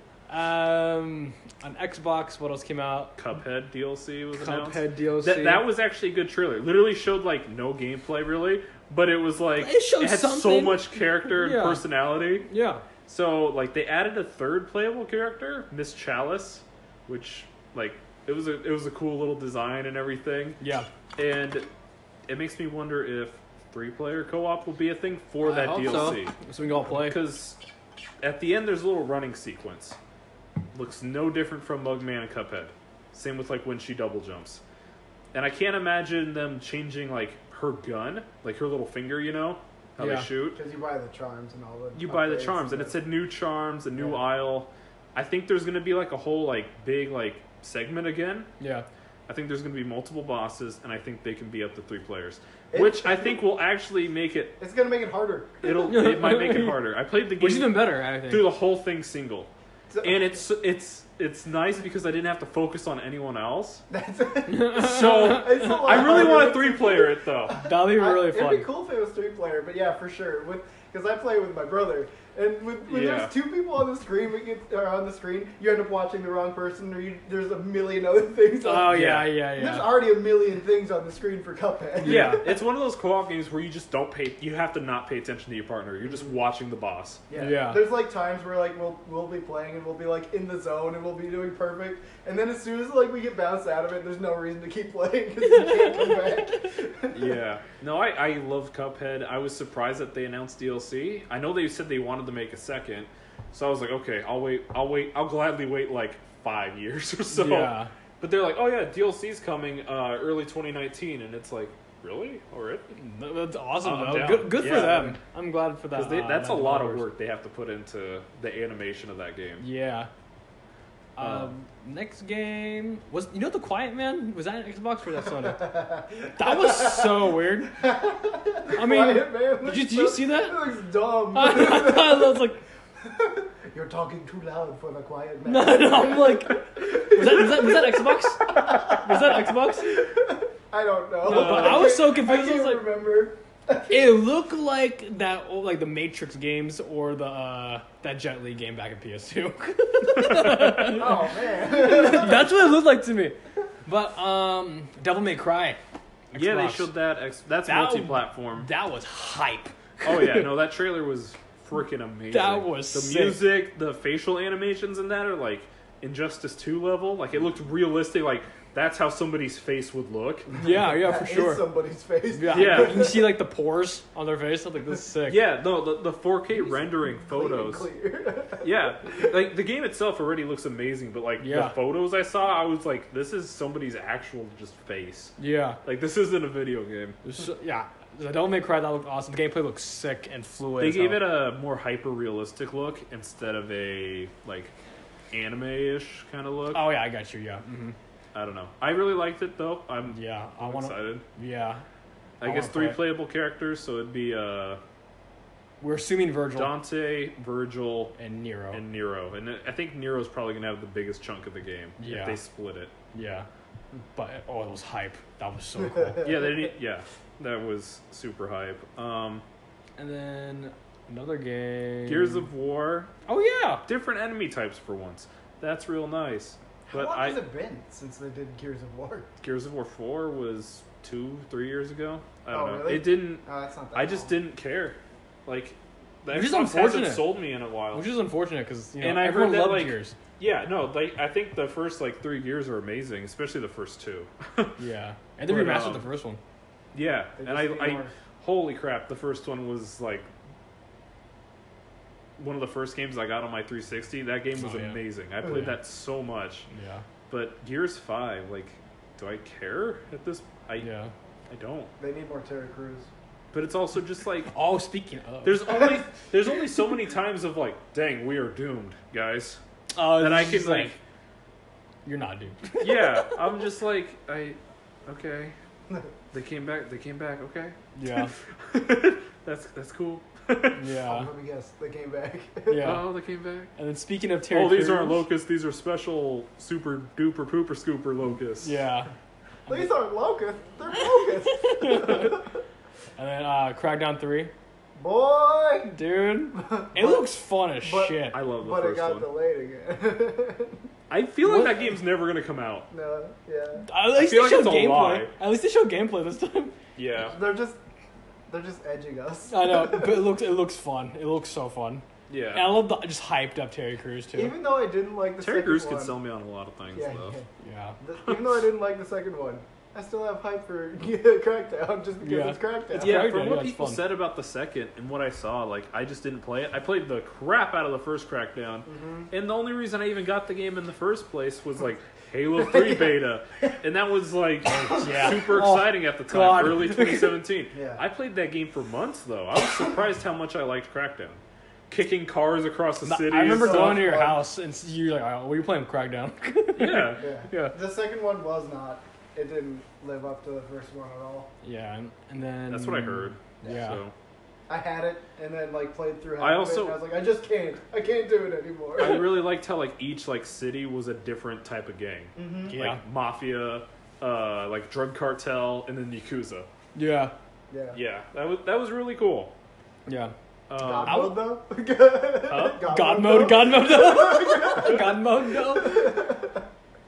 um, on Xbox, what else came out? Cuphead DLC was announced. Cuphead DLC. That, that was actually a good trailer. Literally showed like no gameplay really, but it was like It showed had so something. much character and Yeah. personality. yeah. So like they added a third playable character, Miss Chalice, which like it was a it was a cool little design and everything. Yeah. And it makes me wonder if three player co op will be a thing for I that hope DLC. So. so we can all play. Because at the end there's a little running sequence. Looks no different from Mugman and Cuphead. Same with like when she double jumps. And I can't imagine them changing like her gun, like her little finger, you know, how Yeah. they shoot. Because you buy the charms and all the You buy the upgrades charms, and it said new charms, a new Yeah. aisle. I think there's gonna be like a whole like big like segment again. Yeah. I think there's gonna be multiple bosses, and I think they can be up to three players, It- which I think will actually make it. It's gonna make it harder. It'll it might make it harder. I played the Which is even game better, I think. through the whole thing single, So- and it's it's it's nice because I didn't have to focus on anyone else. that's it's So a lot I really harder. want to three player it though. That'll be I- really It'd be fun. cool if it was three player, but yeah, for sure. With because I play with my brother, and with, when Yeah. there's two people on the screen, we get, or on the screen, you end up watching the wrong person, or you, there's a million other things. Oh On, yeah, Yeah. yeah, There's yeah. already a million things on the screen for Cuphead. Yeah, it's one of those co-op games where you just don't pay. You have to not pay attention to your partner. You're just watching the boss. Yeah. Yeah. There's like times where like we'll we'll be playing and we'll be like in the zone and we'll be doing perfect, and then as soon as like we get bounced out of it, there's no reason to keep playing because you can't come back. yeah. No, I, I love Cuphead. I was surprised that they announced DLC. I know they said they wanted to make a second, so I was like, okay, I'll wait. I'll wait. I'll gladly wait like five years or so. Yeah. But they're like, oh yeah, DLC's coming uh, early 2019, and it's it's like, really already? Th- That's awesome I'm though. down. Good, good Yeah. for them. I'm glad for that. Because uh, that's a that lot of developers. work they have to put into the animation of that game. Yeah. Um, next game was you know the Quiet Man was that an Xbox or was that Sony? that That was so weird. I mean, did you, did you see It that? looks dumb. I, I thought I was like, You're talking too loud for the quiet man. no, no, I'm like, was that, was that, was that Xbox? Was that Xbox? I don't know. No, but I was so can't- confused, I I can't was like- remember. It looked like that, old- like the Matrix games or the uh, that Jet Li game back in PS2. Oh man. That's what it looked like to me. But um, Devil May Cry. Yeah, they Xbox. showed that. Ex- that's That- multi-platform. That was hype. oh yeah, no, that trailer was freaking amazing. That was the sick. music, the facial animations in that are like Injustice Two level. Like it looked realistic. Like that's how somebody's face would look. Yeah, yeah, for That is sure. somebody's face. yeah, Yeah. you can see like the pores on their face. I'm like, this is sick. Yeah, no, the, the 4K rendering Clean and photos. Clear. Yeah, like the game itself already looks amazing, but like Yeah. the photos I saw, I was like, this is somebody's actual just face. yeah. Like this isn't a video game. So, yeah, the Devil May Cry that looked awesome. The gameplay looked sick and fluid. They as gave hell. it a more hyper realistic look instead of a like anime ish kind of look. Oh yeah, I got you. Yeah, hmm I don't know. I really liked it though. I'm yeah. I I'm want to. excited. Yeah, I, I guess wanna three play it. playable characters, so it'd be uh, we're assuming Virgil Dante, Virgil, and Nero. and Nero. And I think Nero's probably gonna have the biggest chunk of the game Yeah. if they split it. yeah, but oh, it was hype. That was so cool. yeah, they didn't, yeah, that was super hype. Um, and then another game. Gears of War, Oh yeah. different enemy types for once. That's real nice. How But long I has it been since they did Gears of War? Gears of War Four was two, three years ago. I don't Oh, know. really? It didn't. Oh, that's not that. I just long. didn't care. Like, the Which is Xbox unfortunate. hasn't sold me in a while. Which is unfortunate because you know And I heard everyone that, loved like- Gears. Yeah, no, like I think the first like three years are amazing, especially the first two. Yeah, and they But, remastered um, the first one. yeah, They and I, just need I, more. holy crap, the first one was like one of the first games I got on my 360. That game was Oh, yeah. amazing. I Oh, played yeah. that so much. Yeah, But Gears Five, like, do I care at this? I yeah. I don't. They need more Terry Crews. But it's also just like Oh, speaking of, there's only there's only so many times of like, dang, we are doomed, guys. uh, That I it's just can like, You're not, dude. yeah, I'm just like I, okay. They came back. They came back. Okay. Yeah, that's that's cool. Uh-huh. yeah, Let me guess. They came back. yeah. Oh, they came back. And then speaking of Terry, oh, these Crews- aren't locusts. These are special super duper pooper scooper locusts. Yeah, These aren't locusts. They're locusts. and then uh, Crackdown three, Boy. dude. It But- looks fun as but- shit. I love the But it first got one. delayed again. I feel like What? that game's never gonna come out. no. Yeah. At least feel they like showed it's a lie. gameplay. At least they showed gameplay this time. Yeah. They're just. They're just edging us. I know, but it looks it looks fun. It looks so fun. And I Yeah. love the just hyped up Terry Crews too. Even though I didn't like the Terry second Crews one. could sell me on a lot of things Yeah, though. yeah. yeah, The- even though I didn't like the second one, I still have hype for Crackdown just because Yeah. it's Crackdown. It's Yeah, Crackdown, from yeah, what it's people fun. said about the second and what I saw, like I just didn't play it. I played the crap out of the first Crackdown, Mm-hmm. and the only reason I even got the game in the first place was like Halo Three beta, and that was like yeah. super Oh, exciting at the time, God. early 2017. Yeah. I played that game for months though. I was surprised how much I liked Crackdown, kicking cars across the I city. remember so going to your fun. house and s- you're like, oh, "What are you playing Crackdown?" Yeah. Yeah. yeah, The second one was not. It didn't live up to the first one at all. yeah, and, and then That's what I heard. Yeah, So. I had it and then like played through. half I of it, also- and I was like, I just can't. I can't do it anymore. I really liked how like each like city was a different type of gang, mm-hmm. yeah, like mafia, uh, like drug cartel, and then yakuza. yeah, Yeah. Yeah, that was that was really cool. yeah. Um, God I mode though. God, God mode, God mode, no. God mode, no.